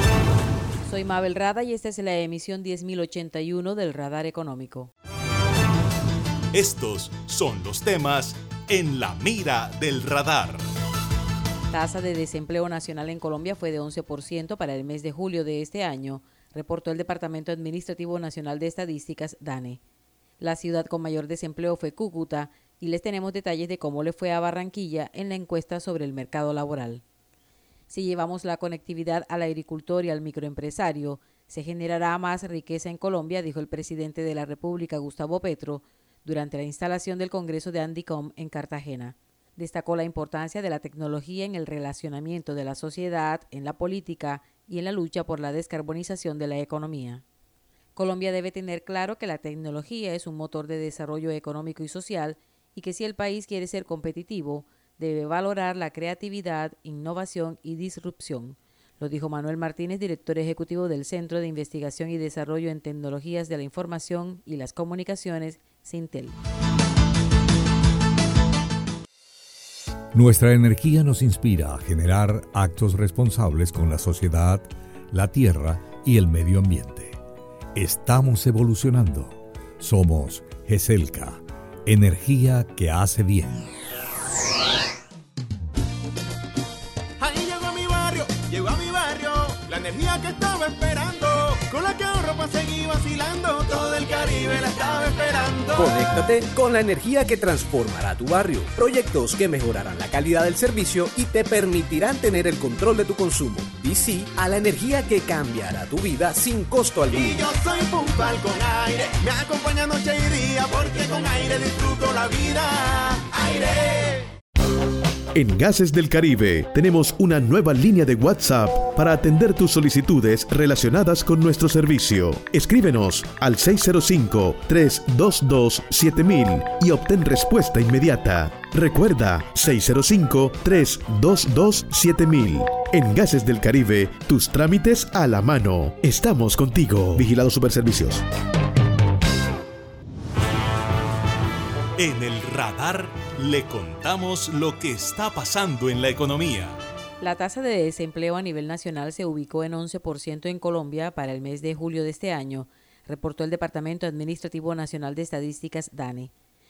Soy Mabel Rada y esta es la emisión 10081 del Radar Económico. Estos son los temas en la mira del radar. Tasa de desempleo nacional en Colombia fue de 11% para el mes de julio de este año, reportó el Departamento Administrativo Nacional de Estadísticas, DANE. La ciudad con mayor desempleo fue Cúcuta y les tenemos detalles de cómo le fue a Barranquilla en la encuesta sobre el mercado laboral. Si llevamos la conectividad al agricultor y al microempresario, se generará más riqueza en Colombia, dijo el presidente de la República, Gustavo Petro, durante la instalación del Congreso de Andicom en Cartagena. Destacó la importancia de la tecnología en el relacionamiento de la sociedad, en la política y en la lucha por la descarbonización de la economía. Colombia debe tener claro que la tecnología es un motor de desarrollo económico y social y que si el país quiere ser competitivo, debe valorar la creatividad, innovación y disrupción. Lo dijo Manuel Martínez, director ejecutivo del Centro de Investigación y Desarrollo en Tecnologías de la Información y las Comunicaciones, Sintel. Nuestra energía nos inspira a generar actos responsables con la sociedad, la tierra y el medio ambiente. Estamos evolucionando. Somos GESELCA Energía que hace bien. Conéctate con la energía que transformará tu barrio, proyectos que mejorarán la calidad del servicio y te permitirán tener el control de tu consumo. Sí a la energía que cambiará tu vida sin costo alguno. Y yo soy puntual con aire, me acompaña noche y día, porque con aire disfruto la vida. Aire. En Gases del Caribe tenemos una nueva línea de WhatsApp para atender tus solicitudes relacionadas con nuestro servicio. Escríbenos al 605-322-7000 y obtén respuesta inmediata. Recuerda 605-322-7000. En Gases del Caribe, tus trámites a la mano. Estamos contigo. Vigilado Superservicios. En el radar le contamos lo que está pasando en la economía. La tasa de desempleo a nivel nacional se ubicó en 11% en Colombia para el mes de julio de este año, reportó el Departamento Administrativo Nacional de Estadísticas DANE.